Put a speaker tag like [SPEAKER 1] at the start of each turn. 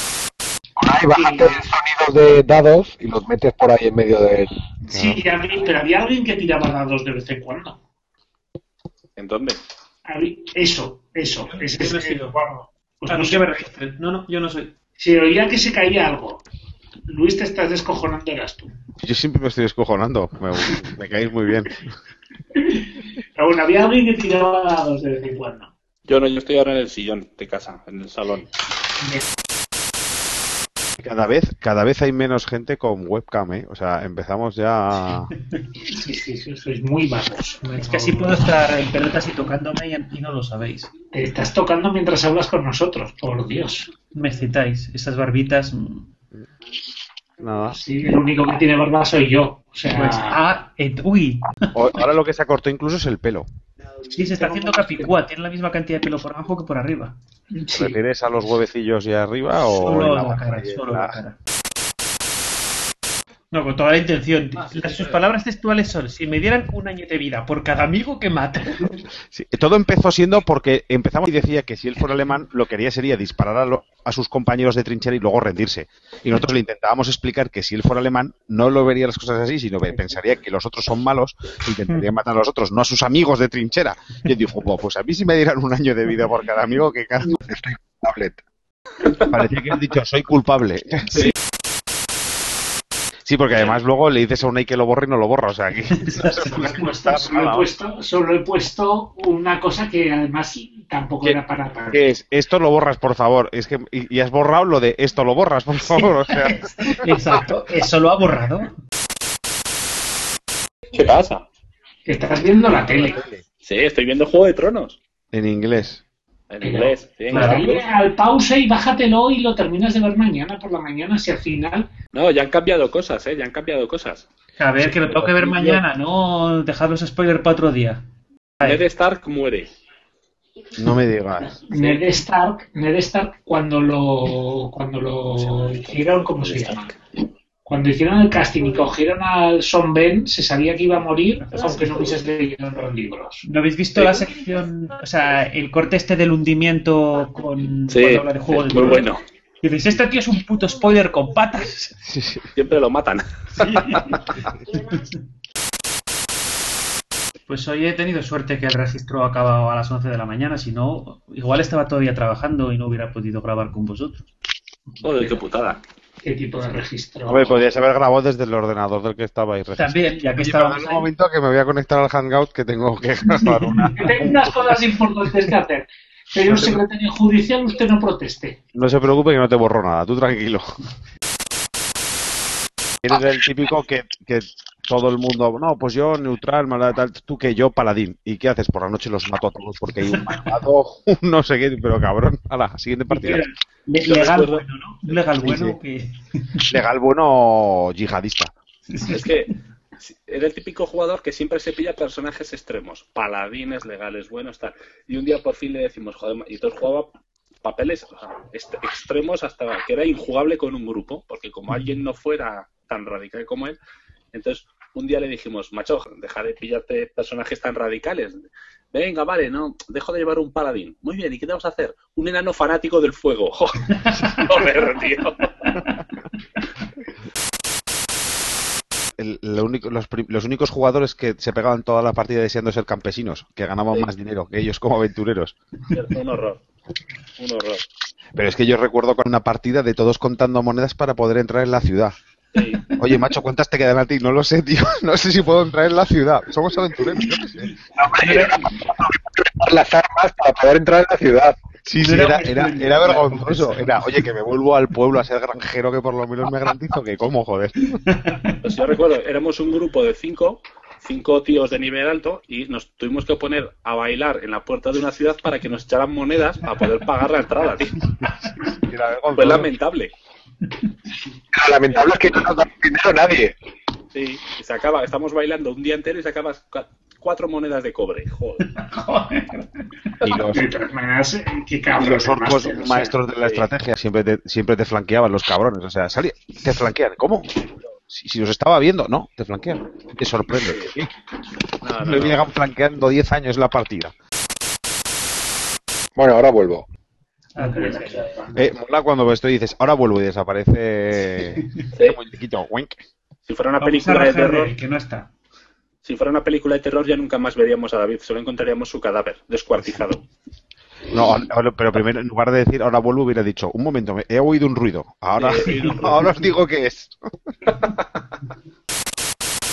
[SPEAKER 1] Ahí bajaste sonidos de dados y los metes por ahí en medio del.
[SPEAKER 2] Sí, y había- pero había alguien que tiraba dados de vez en cuando.
[SPEAKER 3] ¿En dónde?
[SPEAKER 2] Había- Eso, eso. Ese,
[SPEAKER 4] Yo no he
[SPEAKER 2] ese-
[SPEAKER 4] sido.
[SPEAKER 2] vamos. Pues
[SPEAKER 4] A
[SPEAKER 2] no
[SPEAKER 4] mí
[SPEAKER 2] sé.
[SPEAKER 4] que me registren. No, no, yo no soy.
[SPEAKER 2] Se oía que se caía algo. Luis, te estás descojonando, eras tú.
[SPEAKER 5] Yo siempre me estoy descojonando, me, me caéis muy bien.
[SPEAKER 2] Pero bueno, había alguien que tiraba dados de vez en cuando.
[SPEAKER 3] Yo no, yo estoy ahora en el sillón de casa, en el salón.
[SPEAKER 5] Cada vez, cada vez hay menos gente con webcam, ¿eh? O sea, empezamos ya... a-
[SPEAKER 2] Sí, sí, sí, sois muy vagos.
[SPEAKER 4] Es que así puedo estar en pelotas y tocándome y, y no lo sabéis.
[SPEAKER 2] Te estás tocando mientras hablas con nosotros, por Dios.
[SPEAKER 4] Me excitáis. Esas barbitas. mm.
[SPEAKER 5] Nada.
[SPEAKER 2] Sí, el único que tiene barba soy yo. O
[SPEAKER 4] Pues,
[SPEAKER 2] sea,
[SPEAKER 4] ah, et- uy.
[SPEAKER 5] O- Ahora lo que se acortó incluso es el pelo.
[SPEAKER 4] Sí, se está haciendo capicúa. Tiene la misma cantidad de pelo por abajo que por arriba.
[SPEAKER 5] ¿Te
[SPEAKER 2] sí.
[SPEAKER 5] refieres a los huevecillos y arriba o en
[SPEAKER 4] solo
[SPEAKER 5] la
[SPEAKER 4] la,
[SPEAKER 5] boca
[SPEAKER 4] cara,
[SPEAKER 5] y en
[SPEAKER 4] solo
[SPEAKER 5] la-
[SPEAKER 4] la cara. No, con toda la intención. Las- sus palabras textuales son: si me dieran un año de vida por cada amigo que mate.
[SPEAKER 5] Sí, todo empezó siendo porque empezamos y decía que si él fuera alemán lo que haría sería disparar a, lo- a sus compañeros de trinchera y luego rendirse. Y nosotros le intentábamos explicar que si él fuera alemán no lo vería las cosas así, sino que pensaría que los otros son malos, intentaría matar a los otros, no a sus amigos de trinchera. Y él dijo, "Buah, pues a mí si me dieran un año de vida por cada amigo que cada...
[SPEAKER 1] Estoy tablet.
[SPEAKER 5] Parecía que has dicho, soy culpable. Sí. porque además luego le dices a Unai que lo borre y no lo borra, o sea, que...
[SPEAKER 2] Solo he, puesto, solo, he puesto, solo he puesto una cosa que además tampoco
[SPEAKER 5] ¿Qué-
[SPEAKER 2] era para tanto.
[SPEAKER 5] ¿Qué es? Esto lo borras, por favor. Es que y, y has borrado lo de esto lo borras, por favor. O sea,
[SPEAKER 4] Exacto, eso lo ha borrado.
[SPEAKER 3] ¿Qué pasa?
[SPEAKER 2] Estás viendo la tele.
[SPEAKER 3] Sí, estoy viendo Juego de Tronos.
[SPEAKER 5] en inglés.
[SPEAKER 3] En inglés. Sí, en
[SPEAKER 2] Dale
[SPEAKER 3] inglés.
[SPEAKER 2] Pues al pause y bájatelo y lo terminas de ver mañana por la mañana si al final
[SPEAKER 3] No, ya han cambiado cosas, ¿eh? Ya han cambiado cosas.
[SPEAKER 4] A ver, que lo tengo que ver mañana, no dejar los spoilers para otro día.
[SPEAKER 3] Ned Stark muere.
[SPEAKER 5] No me digas.
[SPEAKER 2] Ned Stark, Ned Stark cuando lo cuando lo hicieron ¿cómo se llama? Cuando hicieron el casting y cogieron al Son Ben, se sabía que iba a morir, aunque no hubieses leído en los libros.
[SPEAKER 4] ¿No habéis visto la sección, o sea, el corte este del hundimiento con
[SPEAKER 3] Sí,
[SPEAKER 4] cuando habla de juego de
[SPEAKER 3] muy
[SPEAKER 4] Tronos?
[SPEAKER 3] bueno.
[SPEAKER 4] Y dices, este tío es un puto spoiler con patas.
[SPEAKER 3] Siempre lo matan.
[SPEAKER 4] Pues hoy he tenido suerte que el registro ha acabado a las 11 de la mañana, si no, igual estaba todavía trabajando y no hubiera podido grabar con vosotros.
[SPEAKER 3] Joder, qué putada.
[SPEAKER 2] ¿Qué tipo de registro?
[SPEAKER 5] Hombre, pues- podrías haber grabado desde el ordenador del que estaba ahí.
[SPEAKER 3] Pues
[SPEAKER 4] También, ya que
[SPEAKER 5] Oye, perdón
[SPEAKER 4] estábamos
[SPEAKER 5] un
[SPEAKER 4] ahí.
[SPEAKER 5] momento que me voy a conectar al Hangout que tengo que grabar una.
[SPEAKER 2] Que Tengo unas cosas importantes que hacer. Soy un secretario judicial, usted no proteste.
[SPEAKER 5] No se preocupe que no te borro nada, tú tranquilo. Eres el típico que, que todo el mundo, no, pues yo neutral, mala, tal, tú que yo paladín. ¿Y qué haces? Por la noche los mato a todos porque hay un malvado, un no sé qué, pero cabrón, a la siguiente partida.
[SPEAKER 4] Le-
[SPEAKER 3] Yo
[SPEAKER 4] legal
[SPEAKER 3] recuerdo-
[SPEAKER 4] bueno, ¿no? Un Legal bueno que...
[SPEAKER 5] Legal, bueno, yihadista.
[SPEAKER 3] Es que si- era el típico jugador que siempre se pilla personajes extremos, paladines, legales, buenos, tal. Y un día por fin le decimos, joder, ma- y entonces jugaba papeles o sea, est- extremos hasta que era injugable con un grupo, porque como alguien no fuera tan radical como él, entonces un día le dijimos, macho, deja de pillarte personajes tan radicales. Venga, vale, no, dejo de llevar un paladín. Muy bien, ¿y qué te vas a hacer? Un enano fanático del fuego. Joder, tío.
[SPEAKER 5] El- lo único- los, pri- los únicos jugadores que se pegaban toda la partida deseando ser campesinos, que ganaban
[SPEAKER 3] Sí.
[SPEAKER 5] más dinero que ellos como aventureros.
[SPEAKER 3] Un horror. Un horror.
[SPEAKER 5] Pero es que yo recuerdo con una partida de todos contando monedas para poder entrar en la ciudad.
[SPEAKER 3] Sí.
[SPEAKER 5] Oye, macho, ¿cuántas te quedan a ti? No lo sé, tío. No sé si puedo entrar en la ciudad. Somos aventureros, yo qué sé.
[SPEAKER 1] Las armas para poder entrar en la ciudad.
[SPEAKER 5] Sí, sí, era, era, era vergonzoso. Era, oye, que me vuelvo al pueblo a ser granjero, que por lo menos me garantizo que como, joder.
[SPEAKER 3] Pues yo recuerdo, éramos un grupo de cinco, cinco tíos de nivel alto y nos tuvimos que poner a bailar en la puerta de una ciudad para que nos echaran monedas para poder pagar la entrada, tío.
[SPEAKER 5] Era vergonzoso.
[SPEAKER 3] Fue lamentable.
[SPEAKER 1] Lo lamentable es que no nos dan dinero nadie.
[SPEAKER 3] Sí, y se acaba, estamos bailando un día entero y se acaba cua- cuatro monedas de cobre. Joder.
[SPEAKER 2] Joder.
[SPEAKER 5] Y los,
[SPEAKER 2] De todas maneras, eh, qué
[SPEAKER 5] Pues- y
[SPEAKER 3] Ah,
[SPEAKER 2] cabrón.
[SPEAKER 5] los orcos
[SPEAKER 2] Master, o sea,
[SPEAKER 5] maestros
[SPEAKER 3] eh,
[SPEAKER 5] de la estrategia siempre te, siempre te flanqueaban los cabrones. O sea, salía, te flanquean. ¿Cómo? Si, si los estaba viendo, no, te flanquean. Te sorprende.
[SPEAKER 3] No, no,
[SPEAKER 5] Me
[SPEAKER 3] no.
[SPEAKER 5] llegan flanqueando 10 años la partida.
[SPEAKER 1] Bueno, ahora vuelvo.
[SPEAKER 4] Ah, pues,
[SPEAKER 5] Eh, mola cuando esto dices, ahora vuelvo y desaparece
[SPEAKER 3] Sí.
[SPEAKER 5] el muñequito. Wink.
[SPEAKER 3] Si fuera una
[SPEAKER 4] vamos a
[SPEAKER 3] película de
[SPEAKER 4] rajar de
[SPEAKER 3] terror,
[SPEAKER 4] él, que no está.
[SPEAKER 3] si fuera una película de terror ya nunca más veríamos a David, solo encontraríamos su cadáver descuartizado.
[SPEAKER 5] No, ahora- pero primero, en lugar de decir ahora vuelvo, hubiera dicho, un momento, me- he oído un ruido. Ahora,
[SPEAKER 3] He oído un ruido.
[SPEAKER 5] ahora os digo qué es.